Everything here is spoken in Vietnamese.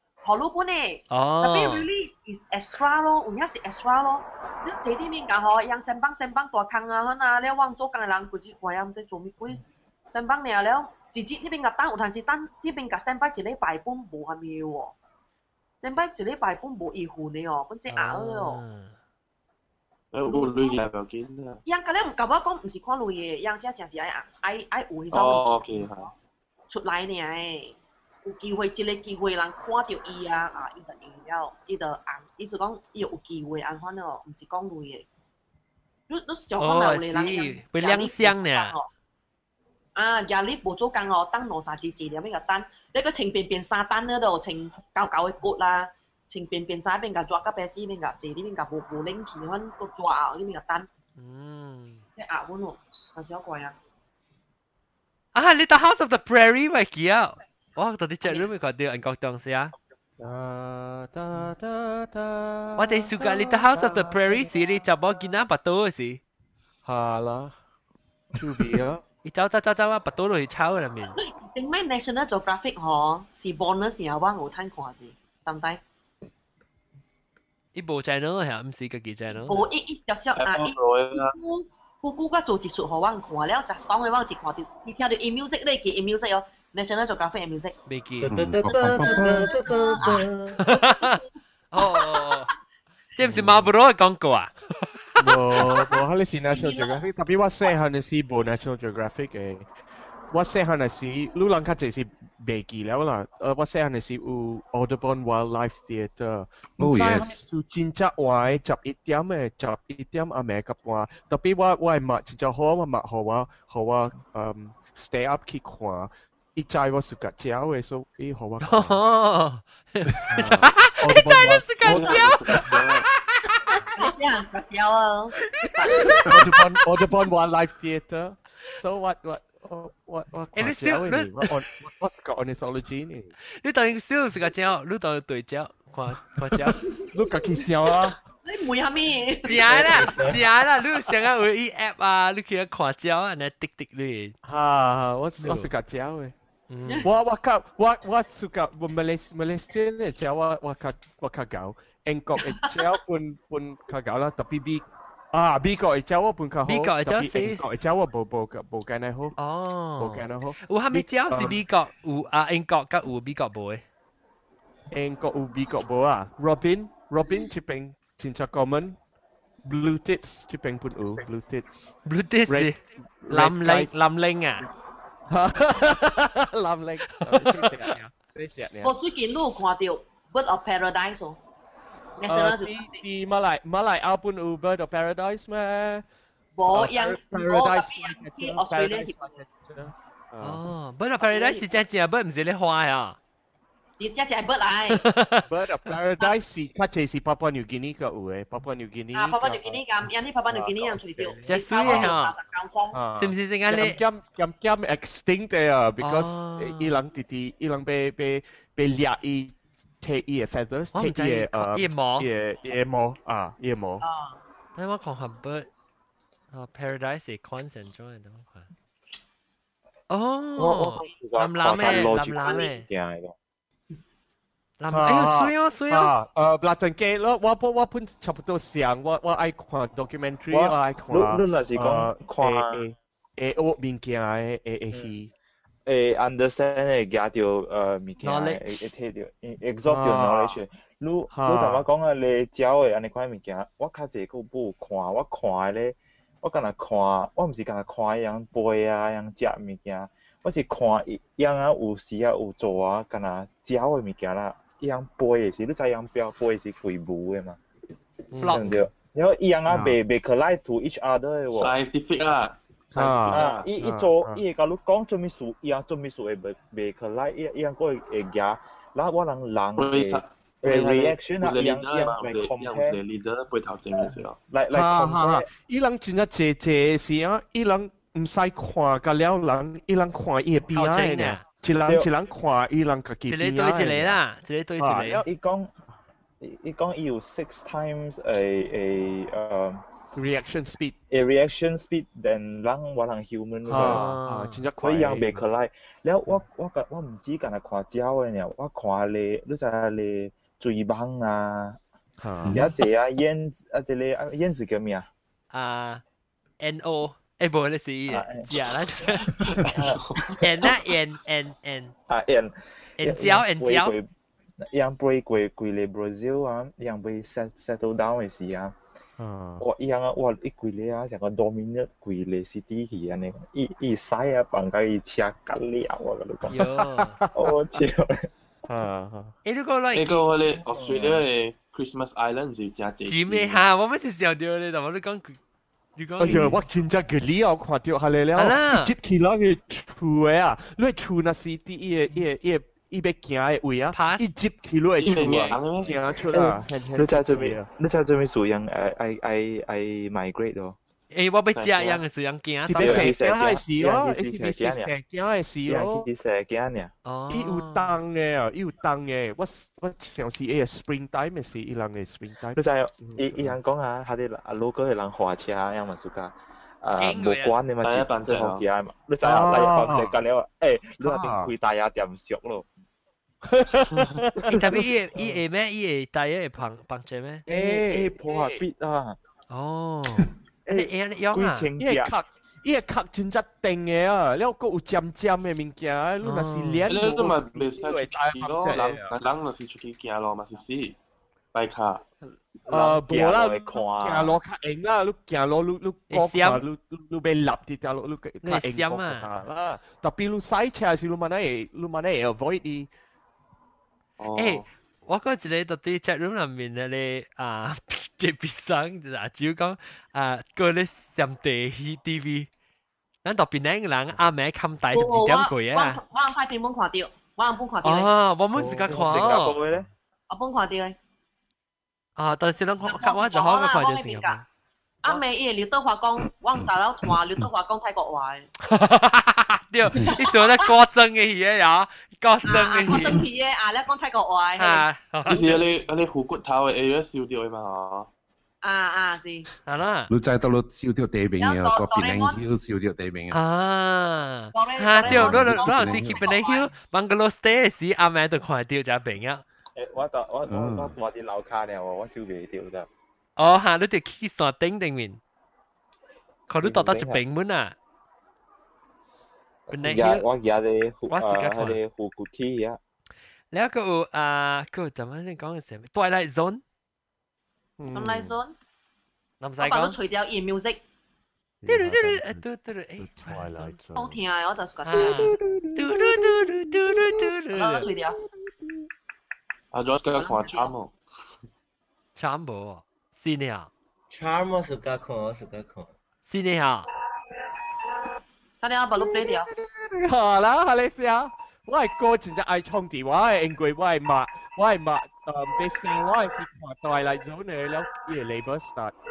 好路本诶。特别哦， release is extra 咯，有影是 extra 咯。你坐啲面讲吼，人先帮先帮大坑啊，可啊，你往做工人，估计我也毋知做咩鬼，先帮了了，直接呢边个等，有阵时等呢边个先帮一礼拜半无虾米喎，先帮哦一礼拜半无一份的哦，本只牙哦。誒，我女嘅又見啊啦。人家咧唔甲我讲，毋是看累嘅，人家真是爱爱爱有迄哦种，OK，係。出来呢诶。有機會，一個機會，人看到伊啊，啊，伊就贏了，伊就紅，啊伊就講伊有機會，安反哦，毋是講累嘅。你你是講哦，講我有知，人贏會兩箱呢。哦啊，廿日無做工哦，等兩三日字了，咩個等？你個情變變三單咧度，情搞搞嘅骨啦，情變變三邊個抓個白絲，邊個字，呢邊個無無拎起，反個抓啊，呢邊個等，嗯，即壓穩喎，有少怪啊。啊，你到 House of the Prairie 咪記啊？我到啲 chat room 咪講到英國東西啊。我哋暑假 Little House of the Prairie 時，你就冇見啊，白刀嗰時。下啦，超 B 啊！伊走走走走啊，白刀落去抄入面。定咩 National Geographic 嗬，是 bonus 時候我有聽看是，但係伊無 channel 係啊唔是家己 channel？我一一小小啊，一姑姑姑個做技術好我看了，就爽嘅我一看到，你聽到 e music 咧，記 e music 哦，National Geographic e music。未記。哦，即係唔是 Marlboro 嘅廣告啊？冇冇，哈你是 National Geographic，特別我細漢嘅時冇 National Geographic 嘅， ว่าเสียหันนะสิลูกหลังคัดเจสิเบกีแล้วล่ะเออว่าเสียหันนะสิอู Audubon Wildlife Theatre มัน Oh, ใช่ yes. มันสุจินจะไว้จับอีเตียมเออจับอีเตียมอเมริกับว่าแต่ปีว่าว่ามาจินจะฮอว่ามาฮอว่าฮอว่าเอ่อ stay up ขี้ขวาอีใจว่าสุกัดเจ้าเว้ย so อีฮอ ว่า 哦， อีใจว่าสุกัดเจ้า 这样撒娇哦。 Audubon Audubon Wildlife Theatre so what what what what เอ้ยนี่ still- เจ้าเว้ยนี่ว่า on what's got ornithology นี่ 你当然少是个鸟，你当然对鸟，看看鸟。你家己想啊，你问下咩？真啦，真啦，你上啊有一 app 啊，你去看鸟啊，那滴滴你。哈，我是对我是个鸟诶。我我较我我是个我马来马来西亚的鸟，我我较我较高。英國嘅鳥本本較高啦，特別比啊美國嘅鳥我本較好，美國嘅鳥特別英是國嘅鳥我無無無咁樣好，哦無咁樣好。有哈咪鸟是美國有啊，英國甲有美國无诶。英國有美國無啊？Robin Robin 出邊真正 common。Blue tits 出邊本有 Blue tits。 Blue tits 是 Red- red 藍領 guide 藍領啊。藍領，呢隻啊，呢隻啊。我最近都有看到《Bird of Paradise》哦，你想呃到就啲啲馬來馬來亞本有 Bird of Paradise 咩？冇呃人，冇 Paradise 特別人 Paradise 啲 Australia 協哦，Bird of Paradise 是真正 Bird 唔是咧花啊。你只只 Bird 來 Bird of Paradise 是較濟是 Papua New Guinea 嘅有嘅，Papua New Guinea 啊，爸爸就見你咁，人啲爸爸就見你人除掉，真係衰啊是不是這樣咧咧？咁咁咁 extinct 嘅啊哦，because 伊人弟弟伊人被被被掠伊 take 伊嘅 feathers 我唔 take 知伊嘅佢誒夜魔伊嘅伊嘅毛啊伊嘅毛。但我看看 Bird 啊 Paradise 是 Consent Joy 等我看。哦，藍藍嘅，藍藍嘅，藍藍，哎呦，水哦水哦。啊誒嗱陣記咯，我我我本差不多上，我我愛看 documentary，我我愛看。你你若是講呃看誒誒誒，我面鏡誒誒誒。诶，understand 诶，加到诶物件， Knowledge 诶诶，睇到，exalt 到啊 knowledge 的。你你啊同我講啊，你鸟诶，安尼款物件，我较济个冇看，我看咧，我干那看，我毋是干那看伊人飞啊，伊人食物件，我是看伊伊人有时啊有做啊，干那鸟诶物件啦，伊人飞诶时，你知伊人标飞是规舞诶嘛？ Flock 对，然后伊人啊啊袂袂 collide to each other 诶喎。 scientific 啊，啊！伊伊做啊伊会甲你講做秘書，伊人做秘書會袂袂去來，伊伊人個會會夾，然後我人人佢會實會 reaction 啊，伊人伊人來佢佢 compare， leader 背頭正嘅時候，來來哈哈 compare 哈。伊人真正坐坐是啊，伊人毋使看甲了人，伊人看伊边頭仔前呢啊，一人一人看伊人家己一个对邊仔一个呢。啦，一个对一啊，然个後。伊講伊伊講伊有 six times a a 誒 reaction speed a reaction speed than 人我人 human 啊啊，真正所快以人袂去來。然後我我甲我毋止干那看鳥誒呢，我看咧，你知影咧追蚊啊。啊有一隻啊燕子，啊一個啊燕子叫咩啊？啊，N O，哎，不，那是假啦，N 啊，N N N，啊燕。燕子哦燕子哦人飛過過嚟 Brazil 啊，人飛 set settle down 嘅時啊，啊哇！伊人啊，哇！伊過嚟啊，成個 dominant 過嚟 city 去啊安尼，伊伊使啊，放假伊車隔了啊，我甲你哦有講，，我笑。啊，哎，如果来呢個我哋 Australia 嘅 Christmas Island 是真正姐妹哈，我们是想到你，但我你讲，你讲，哎呀，我真正嘅你又看到下嚟啊啦了，接起人嘅厝嘅啊，你的厝那是啲伊嘅伊嘅伊嘅伊要行嘅位啊，伊接起你嘅伊厝的啊，人行出啊，你知做咩？你知做咩事？人哎誒誒誒誒 migrate 咯。哎，我被假样的是样惊，是俾蛇惊嘅事咯，是是俾俾蛇蛇驚嘅惊嘅事咯。伊蛇驚嘅。哦伊有冻嘅啊，伊有冻嘅。我我上次诶 spring time 嘅是伊人嘅 spring time。你知嗯伊伊人講啊，佢哋啊老哥嘅人花車，因為暑假啊驚無佢啊關你嘛，大只一班只仔學啊嘢嘛。你知啊，啊第一班仔講了，誒，你入邊開大家店熟咯。伊特别伊伊会咩？伊会大约会帮帮姐咩？誒誒破下必啊，哦，你哎你样幾啊？千伊个隻。壳，伊个壳真正定嘅啊，了佫有尖尖嘅物件，你若是你连你都咪冇袂使出去咯，人人若是出去行路嘛是死，拜卡。呃，行无啦，路会你看行路较硬啦，你行路你你会闪你你你被立跌掉路，你你会较硬闪過啊佢啦。特別你駛車時，你慢慢會你慢慢會 avoid 啲。哦诶、我嗰陣你到啲 chat room 入面咧， 啊，特別生嗱，主要講啊，嗰啲上地 TV，咱特別靚人阿妹冚大十二點我攰啊！我我快啲搬垮掉，我搬垮掉。哦，我冇時間看新加坡哦。嘅咧，我搬垮掉。啊，但是咱看看我就好嘅看就成 日。阿妹伊劉德華講，我唔打到團，劉德華講泰國話。對，你做得過真嘅嘢呀，過真嘅我嘢登記嘅，啊，你講泰國話。啊，你是你你虎骨頭嘅 A S 燒掉嘛哦嚇？啊啊，是。係啦。你知道你燒條地餅有嘅，多個多變檸靚燒燒條地餅啊！啊， Sorry，嚇 sorry，對，我嗰陣我嗰我陣時去 b e n a Hill Bungalow Stay 嘅時，阿妹就看到隻朋友。誒，我大我我我大啲樓卡咧，我我燒袂掉咋。哦，嚇，你條 key 上頂定面，佢都度得隻平門啊。本來要而我而家咧，我是啊，甲看迄個虎骨起啊， แล้วก็อูอ่าก็จำไม่ได้ก่อนเสีย Twilight Zone 咁嚟講， นำใส่ก่我把 อ 都 น 除掉 E music， ตื้อตื้อตื้อตื้อเอ้ย Twilight Zone 好聽啊，我就覺 อ่า 得， ตื้อตื้อตื้อตื้อตื้อตื้อตื้ 我都 อ 除掉。啊，仲有佢看 Charm ช้ำบ่ซีเนี่ย Charm 我是甲看，我是甲看。 ซีเนี่ย 等下我把都 play 掉。好啦，哈利斯啊，我係個真正愛創啲，我係英國，我係馬，我係馬，誒，俾聲我係是看大嚟咗你了，嘢 labour start。